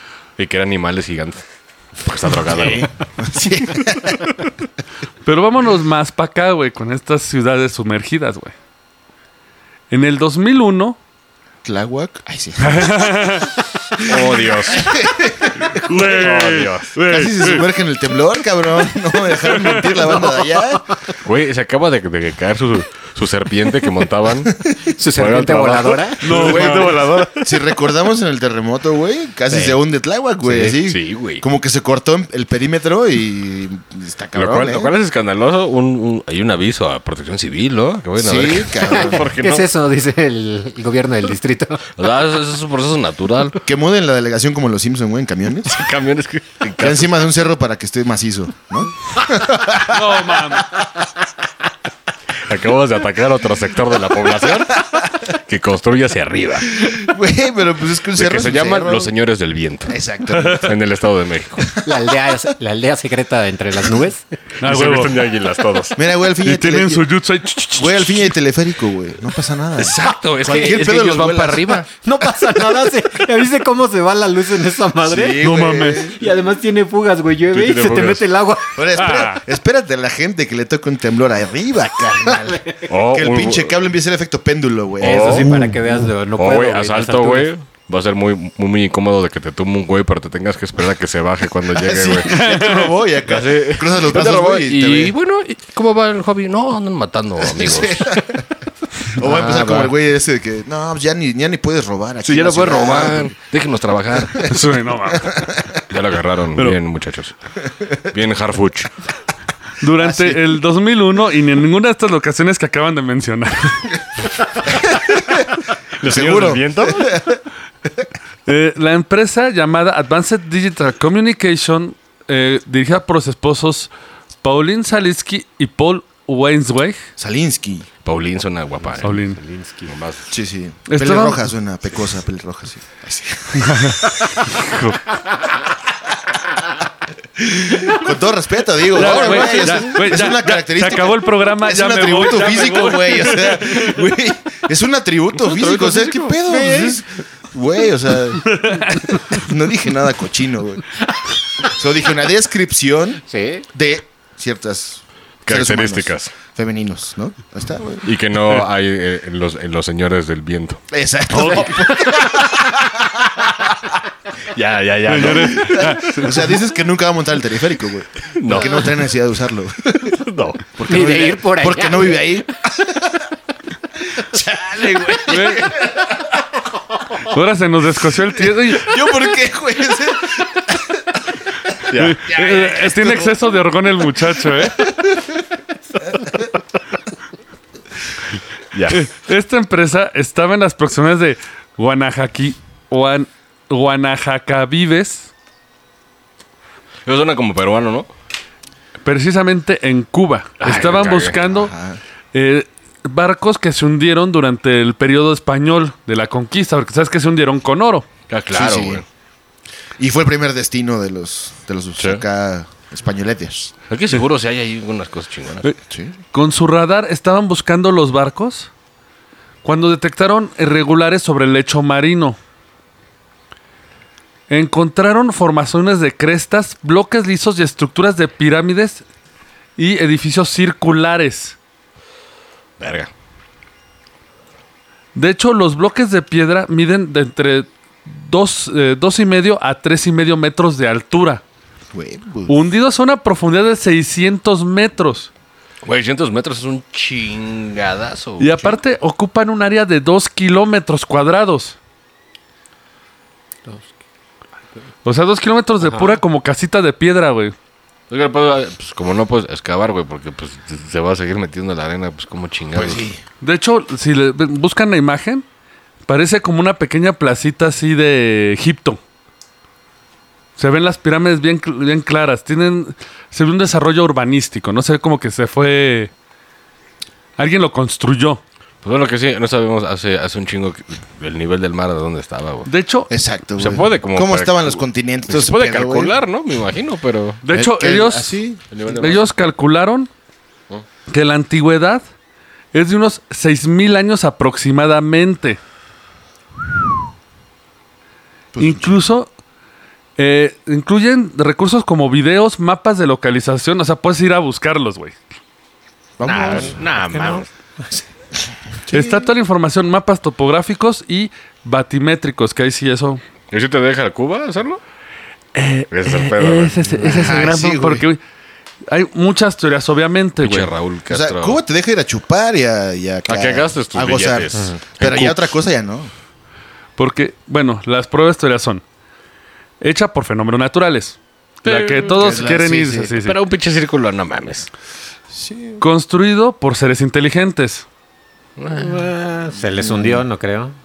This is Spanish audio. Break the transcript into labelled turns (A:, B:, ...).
A: Y que eran animales gigantes. Porque está drogada, güey.
B: Sí.
C: Pero vámonos más para acá, güey, con estas ciudades sumergidas, güey. En el 2001,
B: Tláhuac. Ay, sí.
A: Oh, Dios. Oh, Dios.
B: Casi se sumerge en el temblor, cabrón. No me dejaron mentir la banda de allá.
A: Güey, se acaba de, de caer su, su serpiente que montaban.
D: ¿Su serpiente
A: Fueron trabajo.
D: voladora?
B: No, güey. Si recordamos en el terremoto, güey, casi se hunde Tláhuac, güey.
A: Sí,
B: así.
A: sí, güey.
B: Como que se cortó el perímetro y está
A: Lo cual,
B: cabrón,
A: lo
B: ¿eh?
A: cual es escandaloso. Un, un- hay un aviso a protección civil, ¿no? Que vayan a
B: Sí,
A: ver.
B: cabrón.
A: Porque
D: ¿Qué
A: no.
D: es eso? Dice el gobierno del distrito.
A: O sea, eso, eso es un proceso natural.
B: Que muden la delegación como los Simpson, güey, en camiones.
A: Camiones que.
B: Que encima de un cerro para que esté macizo, ¿no?
C: no mames.
A: Acabas de atacar a otro sector de la población que construye hacia arriba.
B: Güey, pero pues es que un
A: De
B: cerro.
A: que
B: es
A: se
B: un
A: llaman
B: cerro.
A: los señores del viento
B: Exacto.
A: en el Estado de México.
D: La aldea, la aldea secreta entre las nubes.
C: Ah,
A: y se
C: huevo.
A: visten de águilas todos.
B: Mira, güey, al fin y
C: Y
B: al
C: tienen su
B: tele-
C: jutsu ahí.
B: Güey, al fin y al teleférico, güey. No pasa nada.
A: Exacto, es
B: Cualquier pedo los vuelas.
D: No pasa nada. Se, ¿ya ¿Viste cómo se va la luz en esa madre?
B: Sí,
C: No
B: güey.
C: mames.
D: Y además tiene fugas, güey. Llueve
A: Sí,
D: y
A: tiene
D: se te
A: fugas.
D: mete el agua.
B: Ahora,
A: Ah.
B: espera- espérate a la gente que le toque un temblor arriba, carnal.
A: O
B: que el
A: Oh, un-
B: pinche cable empiece el efecto péndulo, güey.
A: Oh,
D: Eso sí, para que veas, no, no
A: o,
D: puedo.
A: Oh, güey,
D: las
A: asalto,
D: alturas.
A: güey. Va a ser muy, muy, muy incómodo de que te tumbe un güey, pero te tengas que esperar a que se baje cuando llegue,
B: Sí,
A: güey.
B: ya te robó y acá. Cruzas los
A: Ya te
B: brazos,
A: robó
B: güey, y te ve.
A: bueno, ¿y ¿cómo va el hobby? No, andan matando amigos.
B: O va a empezar
A: Ah,
B: como
A: va.
B: el güey ese de que, no, pues ya ni, ya ni puedes robar aquí.
A: Si ya
B: en la
A: lo puedes
B: ciudad".
A: robar, déjenos trabajar.
C: Sí, no mames.
A: Ya lo agarraron. Bien, muchachos. Bien, Harfuch.
C: Durante el 2001 y ni en ninguna de estas locaciones que acaban de mencionar.
B: Seguro.
C: Eh, la empresa llamada Advanced Digital Communication, eh, dirigida por los esposos Pauline Salisky y Paul Weinsweig.
B: Salinsky.
A: Paulín suena guapa. eh.
C: Paulín.
A: Nomás.
B: Sí, sí.
C: Estaba-
B: Pelirroja suena, pecosa, pelirroja, sí. Ay, sí. Con todo respeto, digo.
C: Ya,
B: ahora,
C: güey,
B: güey, es,
C: ya,
B: un-
C: güey,
B: es
C: ya,
B: una
C: ya,
B: característica.
C: se acabó el programa,
B: Es
C: ya
B: un
C: me
B: atributo
C: voy, ya me
B: físico,
C: voy.
B: güey. O sea, güey, es un atributo físico. O sea, ¿qué pedo? Pues es- Güey, o sea, no dije nada cochino, güey. Solo dije una descripción
D: Sí.
B: de ciertas seres humanos
A: Características.
B: femeninos, ¿no? Ahí está, güey.
A: Y que no hay eh, en los, en los señores del viento.
B: Exacto.
A: Ya, ya, ya.
B: O sea, dices que nunca va a montar el teleférico, güey.
A: No.
B: Porque no tiene necesidad de usarlo.
A: No.
D: Y de ir por allá.
B: Porque no vive ahí.
C: Güey. Eh, Ahora se nos descosió el tío. Eh, y-
B: ¿Yo por qué, güey? O sea,
C: Eh, eh, Tiene exceso de orgón el muchacho, ¿eh?
A: Ya.
C: Eh, Esta empresa estaba en las proximidades de Guanajaqui, Guan, Guanajacavives,
A: Eso suena como peruano, ¿no?
C: precisamente en Cuba.
A: Ay,
C: Estaban
A: me cagué.
C: buscando eh, barcos que se hundieron durante el periodo español de la conquista, porque sabes que se hundieron con oro.
A: Ah,
B: Sí, sí. Y fue el primer destino de los, de los acá españoletes.
A: Aquí seguro si hay ahí unas cosas chingonas.
B: Sí.
C: Con su radar estaban buscando los barcos cuando detectaron irregulares sobre el lecho marino. Encontraron formaciones de crestas, bloques lisos y estructuras de pirámides y edificios circulares.
A: Verga.
C: De hecho, los bloques de piedra miden de entre 2 y medio a tres y medio metros de altura,
B: Güey,
A: Uh,
B: pues,
C: hundidos a una profundidad de 600 metros.
A: Güey, 100 metros es un chingadazo.
C: Y aparte ocupan un área de 2 kilómetros cuadrados. O sea, dos kilómetros de pura como casita de piedra, güey.
A: Es que, pues, pues, como no puedes excavar, güey, porque pues se va a seguir metiendo la arena, pues como chingados.
B: Pues sí.
C: De hecho, si le- buscan la imagen, parece como una pequeña placita así de Egipto. Se ven las pirámides bien, cl- bien claras. Tienen, se ve un desarrollo urbanístico. No sé, como que se fue... Alguien lo construyó.
A: Pues bueno, que sí, no sabemos hace, hace un chingo que- el nivel del mar de dónde estaba, güey.
C: De hecho,
B: Exacto,
A: Se
B: güey.
A: puede como
B: ¿Cómo
A: para-
B: estaban los continentes? todo
A: Se
B: ese
A: puede
B: pedo, güey?
A: calcular, ¿no? Me imagino, pero...
C: de hecho
B: Eh, Que-
C: ellos...
B: Así.
A: el nivel del mar-
C: Ellos calcularon que la antigüedad es de unos 6.000 años aproximadamente.
B: Pues,
C: Incluso eh, incluyen recursos como videos, mapas de localización. O sea, puedes ir a buscarlos, güey.
B: Vamos.
A: Nah, mames.
C: Está toda la información, mapas topográficos y batimétricos, que ahí sí eso.
A: ¿Y si te deja Cuba hacerlo? Ese es el pedo, güey.
C: Eh, Ese, es- ese es el
B: Ay,
C: gran
B: Ah, sí, güey.
C: porque güey, hay muchas teorías, obviamente,
A: Pinche
C: güey.
A: Raúl
B: O
A: Castro.
B: sea, Cuba te deja ir a chupar y a... Y a,
A: A que gastes tus
B: A gozar.
A: billetes. Ajá.
B: Pero
A: En
B: ya
A: cups.
B: otra cosa ya no.
C: Porque, bueno, las pruebas teorías son hechas por fenómenos naturales. La que
B: Que
C: todos
B: es la-
C: quieren
B: sí,
C: irse.
B: sí.
C: sí, sí.
A: Pero un pinche círculo, no mames.
C: Construido por seres inteligentes.
D: Ah, Se les hundió, no creo.